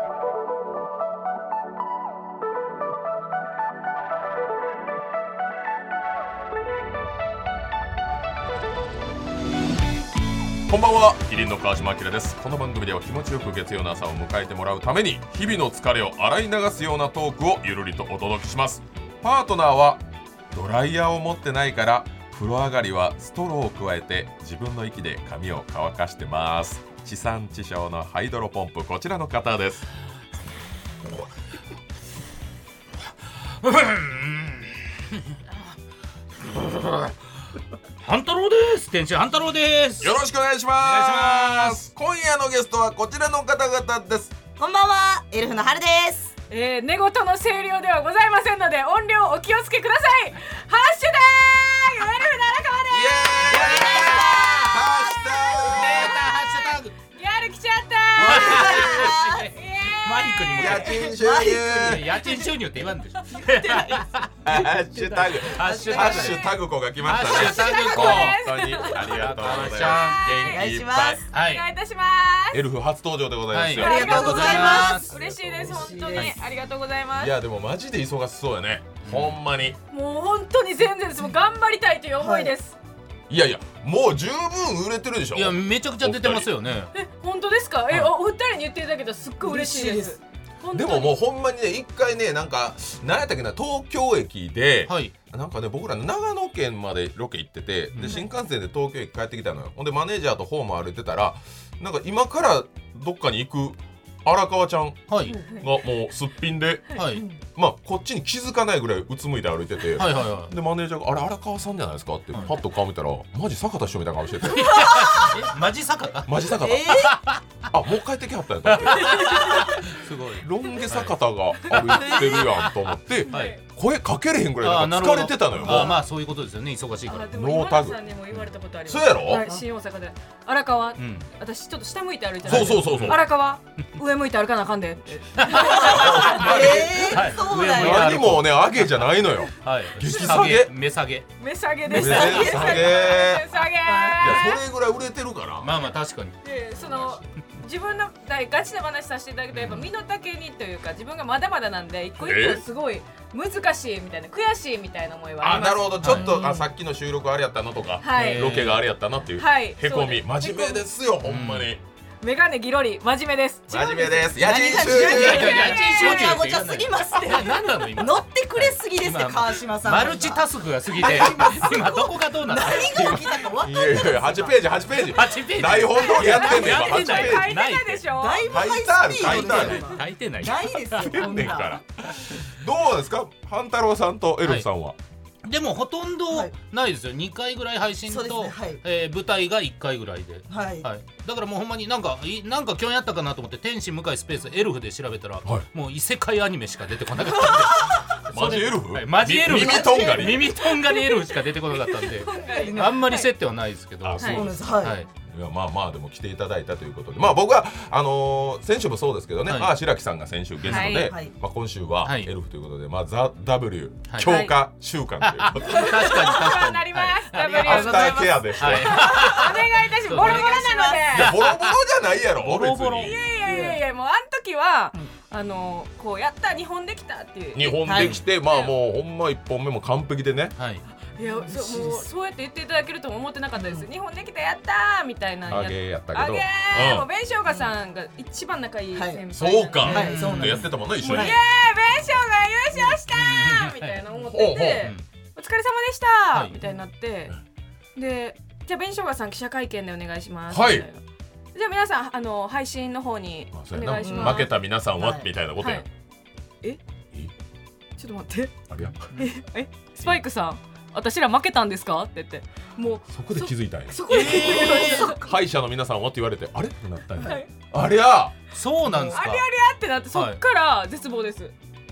こんばんはキリンの川島明ですこの番組では気持ちよく月曜の朝を迎えてもらうために日々の疲れを洗い流すようなトークをゆるりとお届けしますパートナーはドライヤーを持ってないから風呂上がりはストローを加えて自分の息で髪を乾かしてます地産地消のハイドロポンプこちらの方です半太郎です店長半太郎ですよろしくお願いします今夜のゲストはこちらの方々ですこんばんは、エルフの春です。えー、寝言の声量ではございませんので音量お気をつけくださいハッシュタグエルフ奈良川イエーイハハッシュタグですやる来ちゃったーイエマイクにッ向けてシュタグ家賃収入家賃収入って言わんでしょハハッシュタグッシュハタッグシュタグ子が来まハしッたねシュタグこ本当にありがとうございまうお願いしまいっす。はーイお願いいいたしますすエルフ初登場でございますよ、はいありがとうございます嬉しいです本当にはいありがとうございまいすやでもマジで忙しそうやね、ほんまにもう本当に全然ですもう頑張りたいという思いです、いやいやもう十分売れてるでしょいやめちゃくちゃ出てますよねえ本当ですかえ、おお二人に言っていただけたらすっごい嬉しいです嬉しい本当でにももうほんまにね一回ねなんか何やったっけな東京駅で、はいなんかね僕ら長野県までロケ行ってて、うでん新幹線で東京駅帰ってきたのよほんでマネージャーとホーム歩いてたらなんか今からどっかに行く荒川ちゃんがはいもうすっぴんではいはいまあこっちに気づかないぐらいうつむいて歩いてて、はいはでマネージャーが「あれ荒川さんじゃないですか?」ってはいパッと顔見たら、マジ坂田師匠みたいな顔してていえマジ坂かマジ坂田、えあもう帰ってきはったんやと思ってすごいロン毛坂田が歩いてるやんと思って、はい声かけれへんぐらあいーなんなか疲るほどれてたのよもうあーまあそういうことですよね忙しいからあでもノー今タ田グさんにも言われたことありますそうやろはい、新大阪で荒川、うん私ちょっと下向いて歩いてたんそでうそうそうそう 荒川上向いて歩かなあかんでえはいー、そうだ上よ。何もね上げじゃないのよはい激下下げげ目下げ目下げです目下げ目下げいやそれぐらい売れてるから、まあまあ確かにでその自分のだガチな話させていただくとやっぱ身の丈にというか自分がまだまだなんで一個一個すごい難しいみたいな悔しいみたいな思いはあありまなするほどちょっと、あさっきの収録あれやったなとか、はいロケがあれやったなっていう、はいへこそうでみす真面目ですよほんまに、メガネギロリ真面目です真面目です家賃何が収十いやいや入い分やがごちゃすぎますって。何なの今乗ってくれすぎですって今川島さん。マルチタスクが過ぎて今どこがどうなの何が起きたかわかんいないやいですやよ。 8ページ8ページ8ページ台本通りやってんねんや今って8んペだージよ書いてたでしょだいぶハイスピードで書すよ。書いてないないですよ。やこっんてんなからどうですか半太郎さんとエルフさんは、でもほとんどはいないですよ、2回ぐらい配信そうですと、ねはいえー舞台が1回ぐらいで、はい。はい、だからもうほんまになんかいなんか去年やったかなと思って天使向かいスペースエルフで調べたら、はもう異世界アニメしか出てこなかったん でマジエルフそれはいマジエルフみ耳とんがり耳とんがりエルフしか出てこなかったんであんまり接点はないですけど、あそうです。はいはい。いやまあまあでも来ていただいたということでまあ僕はあのー先週もそうですけどね、はいああ白木さんが先週ゲストで、はいはいまあ、今週はははいエルフということで、まあ、ザ・ W はい強化週間ということで、確かに確かそうになりますはい W ありアがフとタうございーますケアでした、い、はお願いいたしますボロボロなのでやボロボロじゃないやろボロボロ別いにやいやいやいやもうあん時は、あのこうやった日本できたっていう日本できて、まあもうほんま1本目も完璧でねい、はい、いや嬉しいそですうもうそうやって言っていただけるとも思ってなかったです、日本できたやったーみたいなあやげやったあけげどー、もうう弁償家さんが一番仲いい先輩なんで、そうか、もうイエーイ弁はいそうなんでですやってたもんね一緒に、はい償が優勝したーみたいな思ってて、ほうほうお疲れ様でしたー、はいみたいになってでじゃあ弁償家さん記者会見でお願いしますはいみたいなじゃあ皆さんあの配信の方にまあ、おそうや願いしまなす負けた皆さんは、はいみたいなことや、はいえちょっと待ってあれやえスパイクさん私ら負けたんですかって言ってもうそこで気づいたんやそこで、 歯医者の皆さんはって言われてあれってなったんや、はいあれやそうなんですかありありあってなってそっから絶望です、